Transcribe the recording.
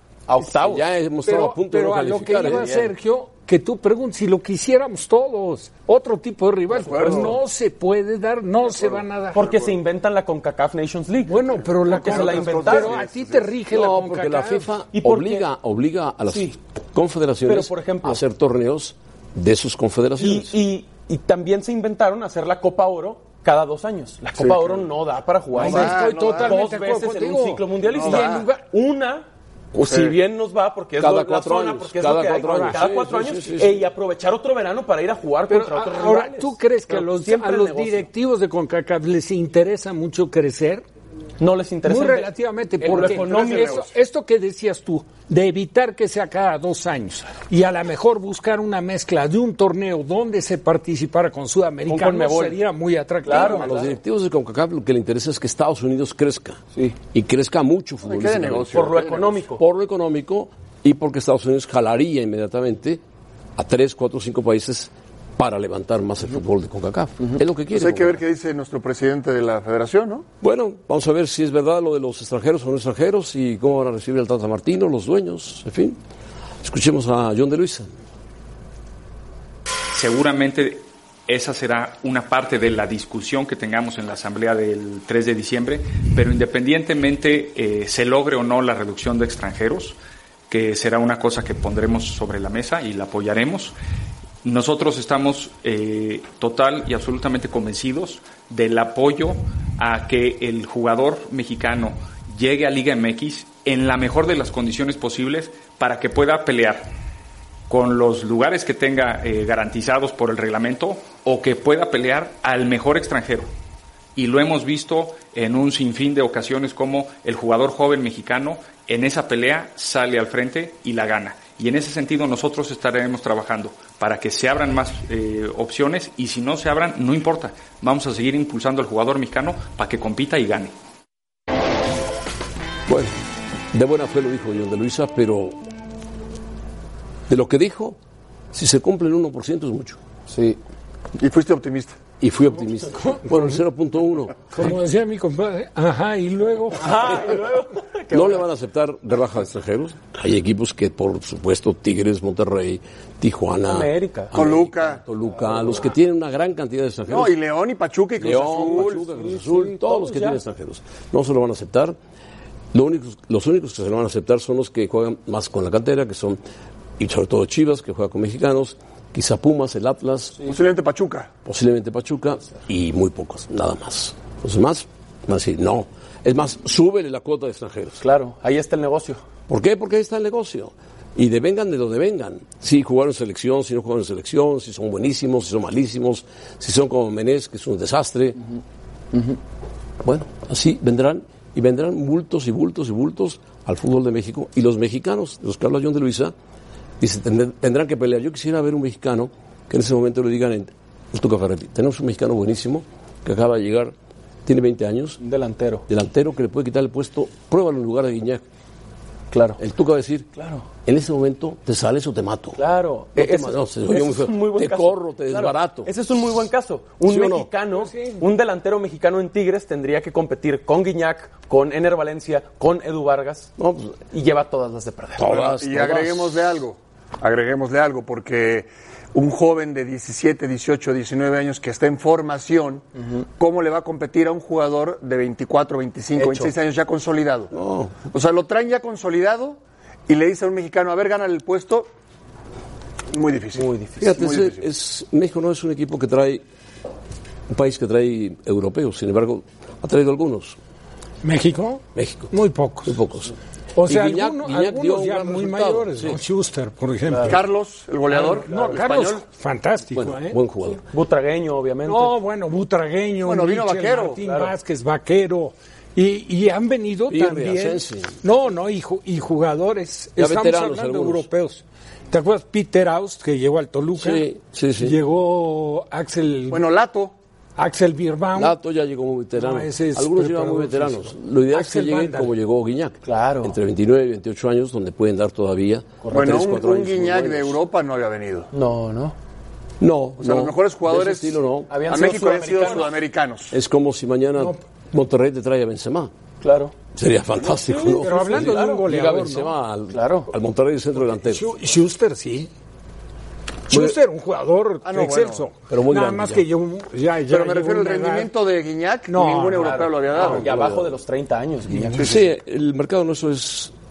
a octavos. Ya hemos estado pero, a punto de pero no a lo que calificar. iba ¿eh? Sergio, que tú preguntas, si lo quisiéramos todos, otro tipo de rival, pues no se puede dar, no se van a dar. Porque se inventan la CONCACAF Nations League. bueno, pero la Porque se cosa la inventaron. Pero a ti te rige la No, porque la CONCACAF. FIFA ¿Y por qué? obliga, obliga a las Sí. confederaciones Pero, por ejemplo- a hacer torneos de sus y, confederaciones. y, y también se inventaron hacer la Copa Oro cada dos años. La Copa Oro no da para jugar No da, Estoy no da. dos totalmente de acuerdo veces en un contigo. ciclo mundialista. No da. Y en lugar- una, o si bien nos va, porque es Cada lo- la cuatro zona, años, porque es cada lo que hay, cuatro años. cada Sí, cuatro sí, años, sí, sí, sí. eh, y aprovechar otro verano para ir a jugar Pero contra otros a- ahora, rivales. ¿tú crees que a Pero los, siempre a el los negocio. directivos de CONCACAF les interesa mucho crecer? No les interesa. Muy el- relativamente, el- porque lo económico. esto, esto que decías tú, de evitar que sea cada dos años y a lo mejor buscar una mezcla de un torneo donde se participara con Con Sudamérica Conmebol. sería muy atractivo. Claro, a los claro. directivos de CONCACAF lo que le interesa es que Estados Unidos crezca. Y crezca mucho futbolísticamente. Por lo económico. Por lo económico y porque Estados Unidos jalaría inmediatamente a tres, cuatro, cinco países para levantar más el fútbol de CONCACAF. Es lo que quiere. Pues hay que ver CONCACAF. qué dice nuestro presidente de la federación, ¿no? Bueno, vamos a ver si es verdad lo de los extranjeros o no extranjeros y cómo van a recibir al Tata Martino, los dueños, en fin. Escuchemos a John de Luisa. Seguramente esa será una parte de la discusión que tengamos en la Asamblea del 3 de diciembre, pero independientemente eh, se logre o no la reducción de extranjeros, que será una cosa que pondremos sobre la mesa y la apoyaremos, nosotros estamos eh, total y absolutamente convencidos del apoyo a que el jugador mexicano llegue a Liga MX en la mejor de las condiciones posibles para que pueda pelear con los lugares que tenga eh, garantizados por el reglamento o que pueda pelear al mejor extranjero. Y lo hemos visto en un sinfín de ocasiones como el jugador joven mexicano en esa pelea sale al frente y la gana. Y en ese sentido nosotros estaremos trabajando para que se abran más eh, opciones y si no se abran, no importa. Vamos a seguir impulsando al jugador mexicano para que compita y gane. Bueno, de buena fe lo dijo John de Luisa, pero de lo que dijo, si se cumple el 1% es mucho. Sí. Y fuiste optimista. Y fui optimista. Bueno, el 0.1. Como decía mi compadre, ajá, y luego... No le van a aceptar de raja a extranjeros. Hay equipos que, por supuesto, Tigres, Monterrey, Tijuana, América. Toluca. Toluca, los que tienen una gran cantidad de extranjeros. No, y León y Pachuca y Cruz León, Azul. Pachuca, Cruz Azul, todos los que tienen extranjeros. No se lo van a aceptar. Lo único- los únicos que se lo van a aceptar son los que juegan más con la cantera, que son, y sobre todo Chivas, que juega con mexicanos, quizá Pumas, el Atlas, Posiblemente Pachuca. posiblemente Pachuca, y muy pocos, nada más. Los demás van a decir, no. Es más, súbele la cuota de extranjeros. Claro, ahí está el negocio. ¿Por qué? Porque ahí está el negocio. Y devengan de donde vengan. Si jugaron en selección, si no jugaron en selección, si son buenísimos, si son malísimos, si son como Menés, que es un desastre. Bueno, así vendrán y vendrán bultos y bultos y bultos al fútbol de México. Y los mexicanos, de los que habla John de Luisa, dice, "Tendr- tendrán que pelear. Yo quisiera ver un mexicano que en ese momento le digan, en, el Tuca Ferretti, tenemos un mexicano buenísimo que acaba de llegar, tiene 20 años, Un delantero. delantero que le puede quitar el puesto, pruébalo en lugar de Guiñac. Claro. El Tuca va a decir, Claro. en ese momento te sales o te mato. Claro. No Eh, te ese- ma- no, se ese oye muy es feo. un muy buen Te caso. corro, te Claro, desbarato. Ese es un muy buen caso. Un ¿Sí o no? mexicano, un delantero mexicano en Tigres tendría que competir con Guiñac, con Ener Valencia, con Edu Vargas No, pues, y lleva todas las de perder. todas, Y todas. agreguémosle algo. Agreguémosle algo, porque un joven de 17, 18, 19 años que está en formación, ¿cómo le va a competir a un jugador de 24, 25, 26 años ya consolidado? No. O sea, lo traen ya consolidado y le dice a un mexicano, a ver, gana el puesto. Muy difícil. Muy difícil. Fíjate, ese- es- México no es un equipo que trae, un país que trae europeos, sin embargo, ha traído algunos, ¿México? México. Muy pocos. muy pocos. O Y sea, Guiñac- alguno- Guiñac dio algunos un ya gran muy resultado, mayores, sí. ¿no? Schuster, por ejemplo. Carlos, el goleador. no, el Carlos, español. fantástico, Bueno, ¿eh? buen jugador. Butragueño, obviamente. No, bueno, Butragueño, Bueno, vino Mitchell, Vaquero, Martín claro. Vázquez, Vaquero. Y, y han venido Pirri, también. Asensi. No, no, y, ju- y jugadores. Ya Estamos veteranos hablando algunos. europeos. ¿Te acuerdas Peter Aust que llegó al Toluca? Sí, sí, sí. Llegó Axel Bueno, Lato. Axel Birbaum. Lato ya llegó muy veterano. No, ese es Algunos llegan muy preparador veteranos. físico. Lo ideal Axel es que lleguen Wandal. como llegó Guiñac. Claro. Entre 29 y 28 años, donde pueden dar todavía. Bueno, tres, un, cuatro un años muy Guiñac buenos. de Europa no había venido. No, no. No. O sea, los mejores jugadores a México habían sido sudamericanos. Es como si mañana Monterrey te trae a Benzema. Claro. Sería fantástico, Sí, ¿no? pero hablando de un goleador, Llega Benzema ¿no? al, al Monterrey de centro delantero. Schuster sí. Schuster, un jugador Ah, no, excelso. bueno. Pero muy Nada grande más ya. que yo ya, ya Pero me refiero al rendimiento de Guiñac, No, ningún claro. europeo lo había dado. y abajo de los 30 años, Guiñac. Sí, sí, el mercado nuestro es.